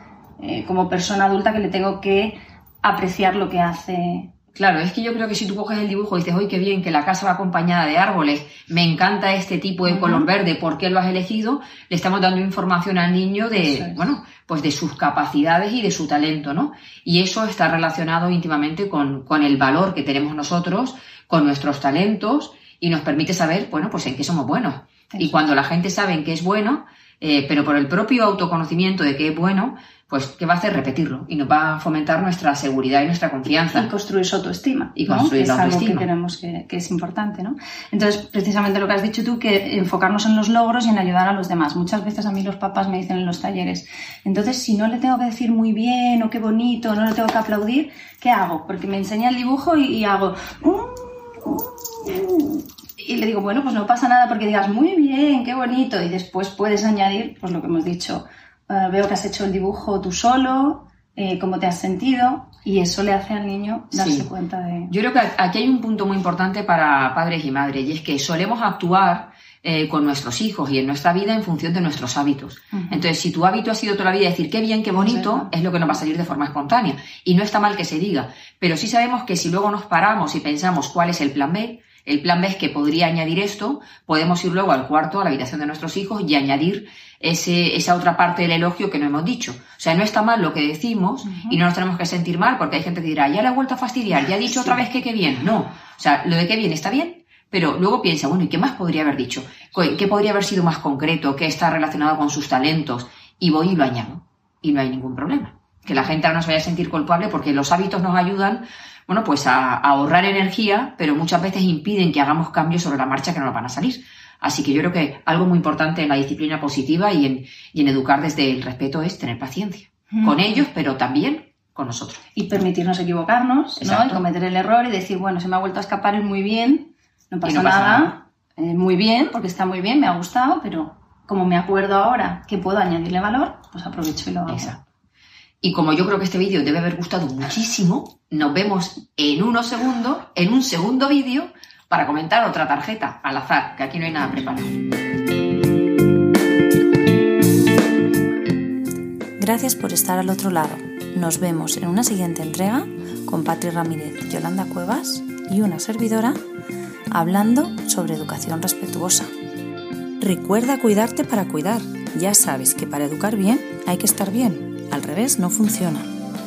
eh, como persona adulta que le tengo que apreciar lo que hace Claro, es que yo creo que si tú coges el dibujo y dices, ¡ay, qué bien, que la casa va acompañada de árboles, me encanta este tipo de color verde, ¿por qué lo has elegido? Le estamos dando información al niño de, bueno, pues de sus capacidades y de su talento, ¿no? Y eso está relacionado íntimamente con, con el valor que tenemos nosotros, con nuestros talentos y nos permite saber, bueno, pues en qué somos buenos. Y cuando la gente sabe en qué es bueno, eh, pero por el propio autoconocimiento de qué es bueno, pues ¿qué va a hacer? Repetirlo y nos va a fomentar nuestra seguridad y nuestra confianza. Y construir su autoestima. Y construir ¿no? que es algo que queremos que, es importante, ¿no? Entonces, precisamente lo que has dicho tú, que enfocarnos en los logros y en ayudar a los demás. Muchas veces a mí los papás me dicen en los talleres, entonces si no le tengo que decir muy bien o qué bonito, no le tengo que aplaudir, ¿qué hago? Porque me enseña el dibujo y, hago... y le digo, bueno, pues no pasa nada porque digas muy bien, qué bonito, y después puedes añadir, pues lo que hemos dicho, eh, veo que has hecho el dibujo tú solo, eh, cómo te has sentido, y eso le hace al niño darse cuenta de... Yo creo que aquí hay un punto muy importante para padres y madres, y es que solemos actuar eh, con nuestros hijos y en nuestra vida en función de nuestros hábitos. Entonces, si tu hábito ha sido toda la vida decir qué bien, qué bonito, es, lo que nos va a salir de forma espontánea. Y no está mal que se diga, pero sí sabemos que si luego nos paramos y pensamos cuál es el plan B, el plan B es que podría añadir esto, podemos ir luego al cuarto, a la habitación de nuestros hijos y añadir ese, esa otra parte del elogio que no hemos dicho. O sea, no está mal lo que decimos y no nos tenemos que sentir mal porque hay gente que dirá, ya le ha vuelto a fastidiar, ya ha dicho otra vez que qué bien. No. O sea, lo de qué bien está bien, pero luego piensa, bueno, ¿y qué más podría haber dicho? ¿Qué podría haber sido más concreto? ¿Qué está relacionado con sus talentos? Y voy y lo añado. Y no hay ningún problema. Que la gente ahora no se vaya a sentir culpable porque los hábitos nos ayudan, bueno, pues a, ahorrar energía, pero muchas veces impiden que hagamos cambios sobre la marcha que no nos van a salir. Así que yo creo que algo muy importante en la disciplina positiva y en, y en educar desde el respeto es tener paciencia. Con ellos, pero también con nosotros. Y permitirnos equivocarnos, ¿no? Y cometer el error y decir, bueno, se me ha vuelto a escapar es muy bien, no pasa, nada, eh, muy bien, porque está muy bien, me ha gustado, pero como me acuerdo ahora que puedo añadirle valor, pues aprovecho y lo hago. Y como yo creo que este vídeo debe haber gustado muchísimo, nos vemos en unos segundos, en un segundo vídeo, para comentar otra tarjeta al azar, que aquí no hay nada preparado. Gracias por estar al otro lado. Nos vemos en una siguiente entrega con Patri Ramírez, Yolanda Cuevas y una servidora hablando sobre educación respetuosa. Recuerda cuidarte para cuidar. Ya sabes que para educar bien hay que estar bien. Al revés no funciona.